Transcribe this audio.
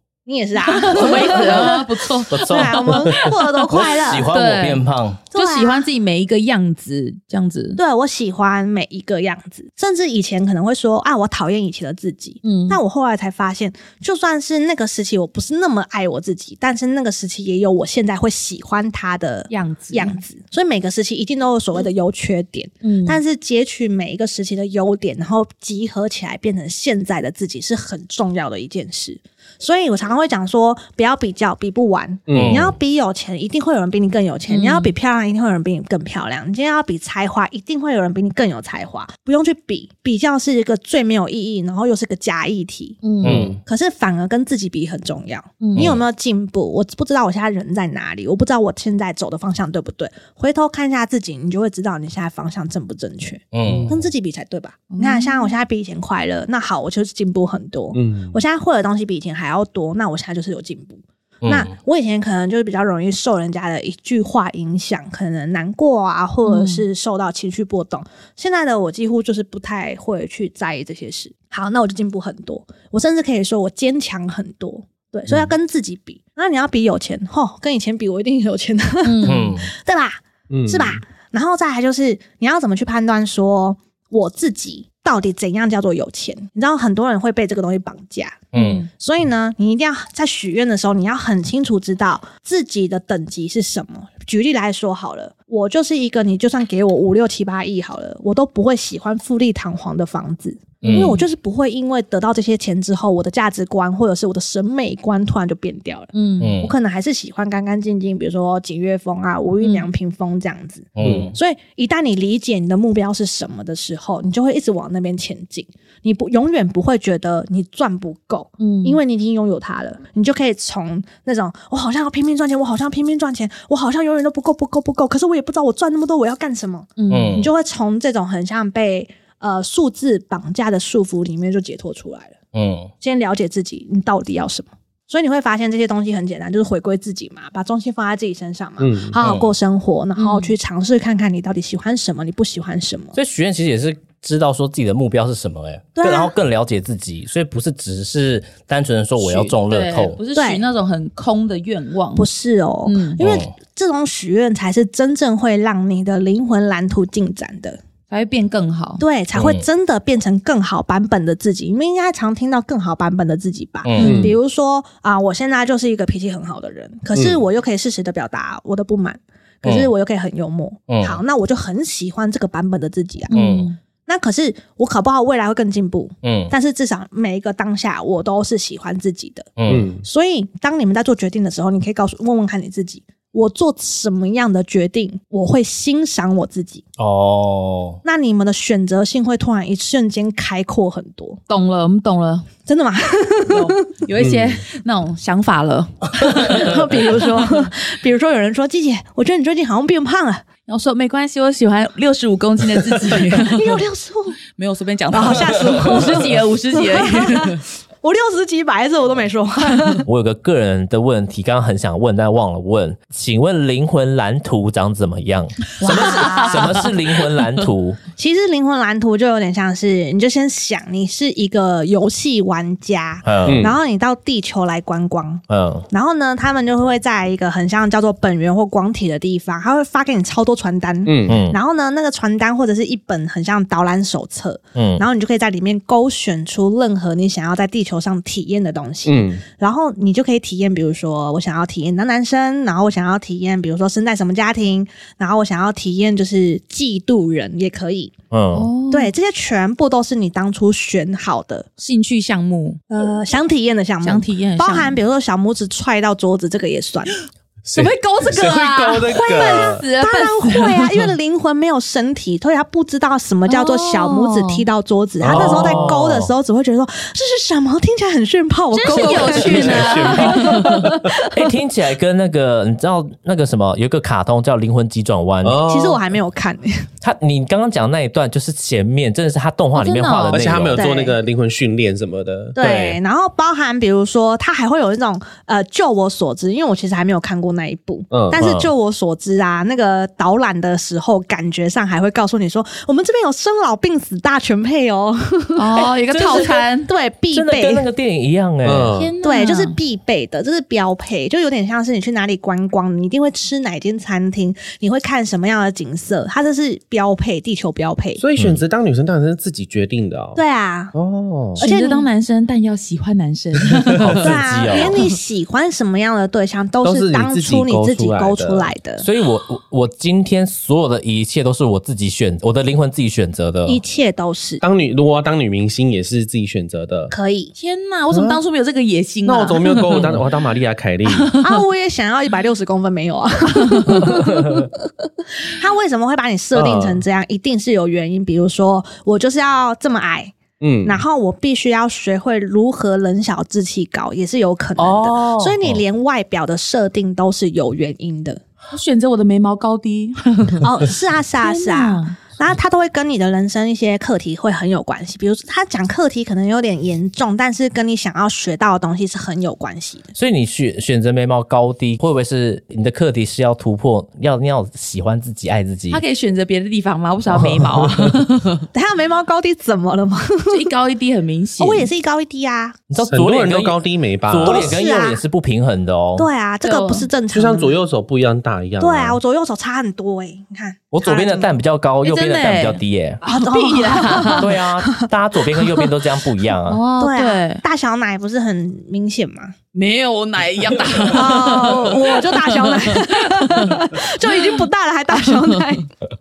你也是啊， 什么意思 啊？不错，不错对，啊，我们过得多我快乐。喜欢我变胖，对就啊喜欢自己每一个样子，这样子。对我喜欢每一个样子，甚至以前可能会说啊，我讨厌以前的自己。嗯，但我后来才发现，就算是那个时期我不是那么爱我自己，但是那个时期也有我现在会喜欢他的样子样子。所以每个时期一定都有所谓的优缺点，嗯但是截取每一个时期的优点，然后集合起来变成现在的自己，是很重要的一件事。所以我常常常会讲说，不要比较，比不完。嗯你要比有钱，一定会有人比你更有钱；嗯你要比漂亮，一定会有人比你更漂亮；你今天要比才华，一定会有人比你更有才华。不用去比，比较是一个最没有意义，然后又是个假议题。嗯嗯，可是反而跟自己比很重要。嗯你有没有进步？我不知道我现在人在哪里，我不知道我现在走的方向对不对。回头看一下自己，你就会知道你现在方向正不正确。嗯跟自己比才对吧？你看，像我现在比以前快乐，那好，我就是进步很多。嗯我现在会的东西比以前还要多，那我现在就是有进步。嗯嗯那我以前可能就是比较容易受人家的一句话影响，可能难过啊，或者是受到情绪波动。现在的我几乎就是不太会去在意这些事。好，那我就进步很多，我甚至可以说我坚强很多。对，所以要跟自己比。那你要比有钱，吼，跟以前比，我一定有钱的， 嗯嗯对吧？嗯是吧？？然后再来就是你要怎么去判断说我自己到底怎样叫做有钱？你知道很多人会被这个东西绑架，嗯所以呢，你一定要在许愿的时候，你要很清楚知道自己的等级是什么。举例来说好了，我就是一个你就算给我五六七八亿好了，我都不会喜欢富丽堂皇的房子，嗯因为我就是不会因为得到这些钱之后，我的价值观或者是我的审美观突然就变掉了。嗯嗯我可能还是喜欢干干净净，比如说景月风啊、无印良品风这样子。嗯所以，一旦你理解你的目标是什么的时候，你就会一直往那边前进。你不永远不会觉得你赚不够，嗯因为你已经拥有它了。你就可以从那种我好像要拼命赚钱，我好像要拼命赚钱，我好像永远都不够，不够，不够。可是我也不知道我赚那么多我要干什么。嗯你就会从这种很像被呃数字绑架的束缚里面就解脱出来了。嗯先了解自己，你到底要什么。所以你会发现这些东西很简单，就是回归自己嘛，把重心放在自己身上嘛。嗯好好过生活，然嗯后去尝试看看你到底喜欢什么，你不喜欢什么。所以许愿其实也是知道说自己的目标是什么、欸，哎、对啊然后更了解自己，所以不是只是单纯的说我要中乐对透不，是对许那种很空的愿望，不是哦，嗯因为哦这种许愿才是真正会让你的灵魂蓝图进展的，才会变更好。对，才会嗯真的变成更好版本的自己。你们应该常听到更好版本的自己吧？嗯比如说啊、我现在就是一个脾气很好的人，可是嗯我又可以适时的表达我的不满，可是嗯我又可以很幽默。嗯好，那我就很喜欢这个版本的自己啊。嗯那可是我搞不好未来会更进步，嗯但是至少每一个当下我都是喜欢自己的。嗯嗯所以当你们在做决定的时候，你可以告诉问问看你自己。我做什么样的决定，我会欣赏我自己。哦，那你们的选择性会突然一瞬间开阔很多，懂了，我们懂了，真的吗？有有一些 那种想法了。比如说，比如说有人说：“季姐，我觉得你最近好像变胖了，然后说没关系，我喜欢六十五公斤的自 己， 你有六十五，没有随便讲的，然后哦吓死我五十几了，五十几而已。 我六十几百字我都没说话。我有个个人的问题，刚刚很想问，但忘了问，请问灵魂蓝图长怎么样？什么啊是什么是灵魂蓝图？ 其实灵魂蓝图就有点像是，你就先想你是一个游戏玩家，嗯嗯然后你到地球来观光，嗯然后呢，他们就会在一个很像叫做本源或光体的地方，他会发给你超多传单。嗯嗯然后呢，那个传单或者是一本很像导览手册，嗯然后你就可以在里面勾选出任何你想要在地球上体验的东西，嗯然后你就可以体验，比如说我想要体验当男生，然后我想要体验，比如说生在什么家庭，然后我想要体验就是嫉妒人也可以，嗯哦对，这些全部都是你当初选好的，兴趣项目，呃，想体验的项目，想体验的项包目含比如说小拇指踹到桌子这个也算，怎么会勾这个啊？谁会勾这个笨死了，当笨然死了。会啊，因为灵魂没有身体，所以他不知道什么叫做哦小拇指踢到桌子。他那时候在勾的时候，只会觉得说这是什么，听起来很炫炮，我真勾是勾有看趣 呢，哎、嗯听起来跟那个你知道那个什么，有一个卡通叫《灵魂急转弯》，哦其实我还没有看， 他你刚刚讲那一段就是前面真的是他动画里面画的内容、而且他们有做对那个灵魂训练什么的，对，然后包含比如说，他还会有一种呃，就我所知，因为我其实还没有看过那一部，嗯但是就我所知啊，那个导览的时候，感觉上还会告诉你说，我们这边有生老病死大全配哦，哦，一个 套餐，对，必真的跟那备。个电影一样哎、嗯，天哪对，就是必备的，这是标配，就有点像是你去哪里观光，你一定会吃哪间餐厅，你会看什么样的景色，它这是标配，地球标配。所以选择当女生当然是自己决定的哦。对啊，哦，而且选择你当男生，但要喜欢男生。好刺对啊，激哦、连你喜欢什么样的对象都都是是你当自己出你自己勾出来的，所以我我我今天所有的一切都是我自己选，我的灵魂自己选择的。一切都是当女如果要当女明星也是自己选择的，可以天哪，我怎么当初没有这个野心啊？那我怎么没有勾我当我要当玛丽亚凯莉？啊！我也想要一百六十公分，没有啊。他为什么会把你设定成这样？一定是有原因，比如说我就是要这么矮，嗯，然后我必须要学会如何冷小志气高，也是有可能的。哦所以你连外表的设定都是有原因的。我选择我的眉毛高低？哦，是啊，是啊，是天啊。哪，然后他都会跟你的人生一些课题会很有关系，比如说他讲课题可能有点严重，但是跟你想要学到的东西是很有关系的。所以你选选择眉毛高低，会不会是你的课题是要突破，要你要喜欢自己、爱自己他？可以选择别的地方吗？我不想要眉毛啊，等一下眉毛高低怎么了吗？ 就一高一低很明显。哦我也是一高一低啊，你知道很左多脸人跟都高低眉吧，左都脸是啊跟右脸是不平衡的哦。，对啊，这个就不是正常的，就像左右手不一样大一样。对啊，我左右手差很多哎、你看。我左边的蛋比较高，哎右边的真的蛋比耶较低耶 啊，屁啦！对啊，大家左边跟右边都这样不一样 啊。哦，对啊，对，大小奶不是很明显吗？没有我奶一样大。哦，我就 大小奶，就已经不大了，还大小奶，